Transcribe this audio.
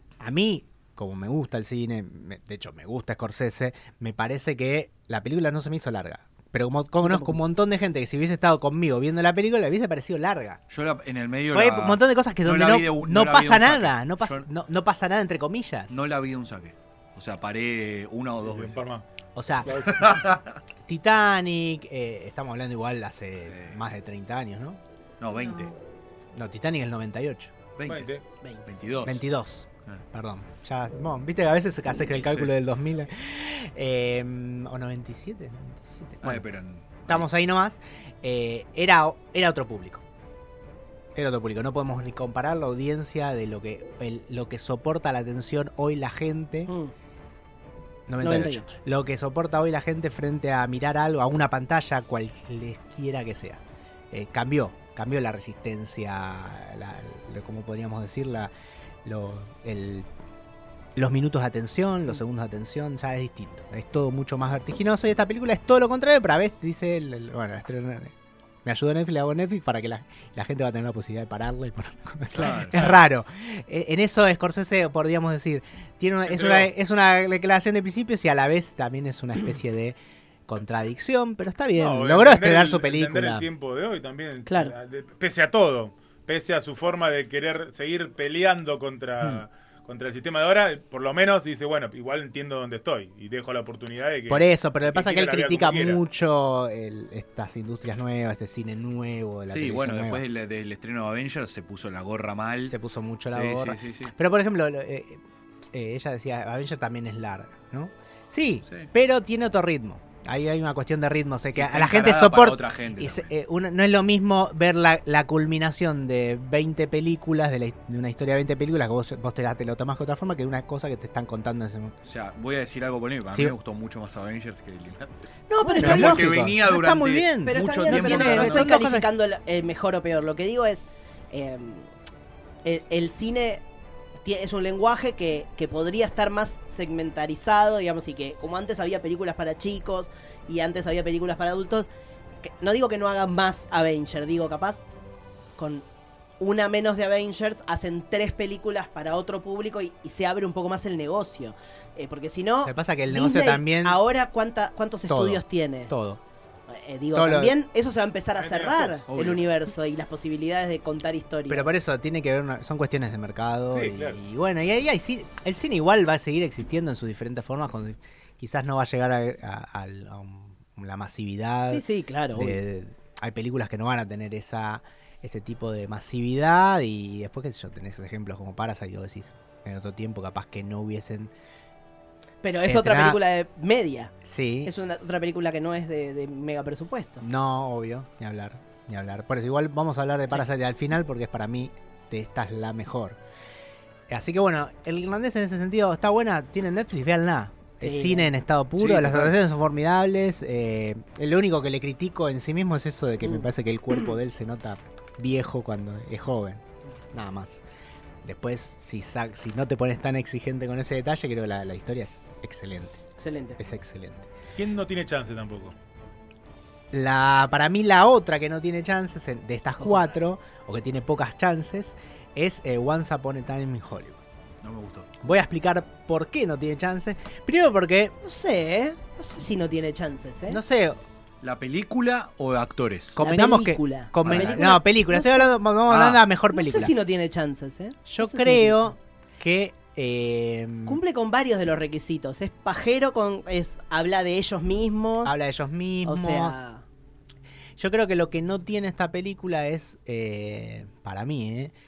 a mí, como me gusta el cine, me- de hecho me gusta Scorsese, me parece que la película no se me hizo larga. Pero como conozco un montón de gente que si hubiese estado conmigo viendo la película, le hubiese parecido larga. manera. Yo la- en el medio Porque la- hay un montón de cosas que no donde la no, vi de un- no no la vi de pasa un saque. nada, no pasa, Yo- no, no pasa nada entre comillas. no la vi de un saque. O sea, paré una o dos Sí, veces. forma. O sea, Titanic, eh, estamos hablando igual hace Sí. más de 30 años, ¿no? No, 20. No, Titanic es el 98, 20. Veinte. 22. 22. Perdón. Ya, bueno, viste que a veces haces el cálculo del 2000 eh, o 97, 97. Bueno, Bueno, Ah, pero en- estamos ahí nomás. Eh, era, era otro público. Era otro público. No podemos ni comparar la audiencia de lo que, el- lo que soporta la atención hoy la gente. Mm. 98. 98. Lo que soporta hoy la gente frente a mirar algo, a una pantalla, cualquiera que sea. Eh, cambió, cambió la resistencia, la, lo- ¿cómo podríamos decir? La, lo- el- los minutos de atención, los segundos de atención, ya es distinto. Es todo mucho más vertiginoso y esta película es todo lo contrario, pero a veces dice, el- el- bueno, la estreno- me ayudó Netflix, la hago Netflix para que la, la gente va a tener la posibilidad de pararla y ponerla cuando quiera. Claro. Es raro. Eh, En eso Scorsese, podríamos decir, tiene una- es, Entregó. una, es una declaración de principios y a la vez también es una especie de contradicción, pero está bien. No, Logró entender estrenar el- su entender película. el tiempo de hoy también. Claro. la- de- Pese a todo. Pese a su forma de querer seguir peleando contra, Hmm. contra el sistema de ahora, por lo menos dice, bueno, igual entiendo dónde estoy y dejo la oportunidad de que... Por e-". eso, pero le que pasa que él quiera la vida critica como quiera. mucho el- estas industrias nuevas, este cine nuevo, la Sí, televisión bueno, nueva. después del, del estreno de Avengers se puso la gorra mal. se puso mucho la Sí, gorra. Sí, sí, sí. Pero por ejemplo, lo- eh, eh, ella decía, Avenger también es larga, ¿no? Sí, Sí. pero tiene otro ritmo. Ahí hay una cuestión de ritmo, o sea que a la Encarada gente para soporta... otra gente Y se- también. eh, uno- no es lo mismo ver la, la culminación de 20 películas, de, la his- de una historia de 20 películas, que vos, vos te, la, te lo tomás de otra forma que una cosa que te están contando en ese momento. O sea, voy a decir algo polémico. A mí Sí. me gustó mucho más Avengers que el No, pero Pero está es lógico. bien. porque venía Está durante muy bien. Pero está mucho bien, no, tiempo. tiene- no hablando. estoy Son dos cosas- calificando el- eh, mejor o peor. Lo que digo es, eh, el, el cine ti- es un lenguaje que, que podría estar más segmentarizado, digamos, y que como antes había películas para chicos y antes había películas para adultos, que- no digo que no hagan más Avengers, digo capaz con una menos de Avengers hacen tres películas para otro público y, y se abre un poco más el negocio. Eh, porque si no... Lo que pasa es que el negocio Disney también... Ahora, cuánta, ¿cuántos Todo. estudios tiene? Todo. Eh, digo, Todo lo- también eso se va a empezar a cerrar obvio. el universo y las posibilidades de contar historias. Pero por eso tiene que ver, una- son cuestiones de mercado. Sí, y, claro. y bueno, y ahí hay cine- el cine igual va a seguir existiendo en sus diferentes formas, con- quizás no va a llegar a, a- al- a un- la masividad. sí, sí, claro. de- obvio. de- hay películas que no van a tener esa ese tipo de masividad y después qué sé yo tenés ejemplos como Parasite o decís en otro tiempo capaz que no hubiesen Pero es Tendrá- otra película de media. sí Mm. Es una, otra película que no es de, de mega presupuesto. no obvio ni hablar ni hablar por eso igual vamos a hablar de Parasite al final porque es para mí de estas la mejor así que bueno el irlandés en ese sentido está buena tiene Netflix véanla es Sí. cine en estado puro, Sí, las total. actuaciones son formidables. eh, lo único que le critico en sí mismo es eso de que me Mm. parece que el cuerpo de él se nota viejo cuando es joven. Nada más. Después, si, sa- si no te pones tan exigente con ese detalle, creo que la, la historia es excelente. Excelente. Es excelente. ¿Quién no tiene chance tampoco? La, para mí, la otra que no tiene chances en- de estas cuatro, o que tiene pocas chances, es eh, Once Upon a Time in Hollywood. No me gustó. Voy a explicar por qué no tiene chances. Primero porque, No sé, ¿eh? No sé si no tiene chances, ¿eh? no sé, ¿La película o actores? La convengamos que... película. La conven- película- no, película. no Estoy sé- hablando, vamos hablando Ah. de la mejor No película. sé si no tiene chances, Yo ¿eh? No sé si no tiene creo chances. que... eh, Cumple con varios de los requisitos. Es pajero, con es habla de ellos mismos. habla de ellos o mismos. sea, Yo creo que lo que no tiene esta película es, eh, para mí, eh,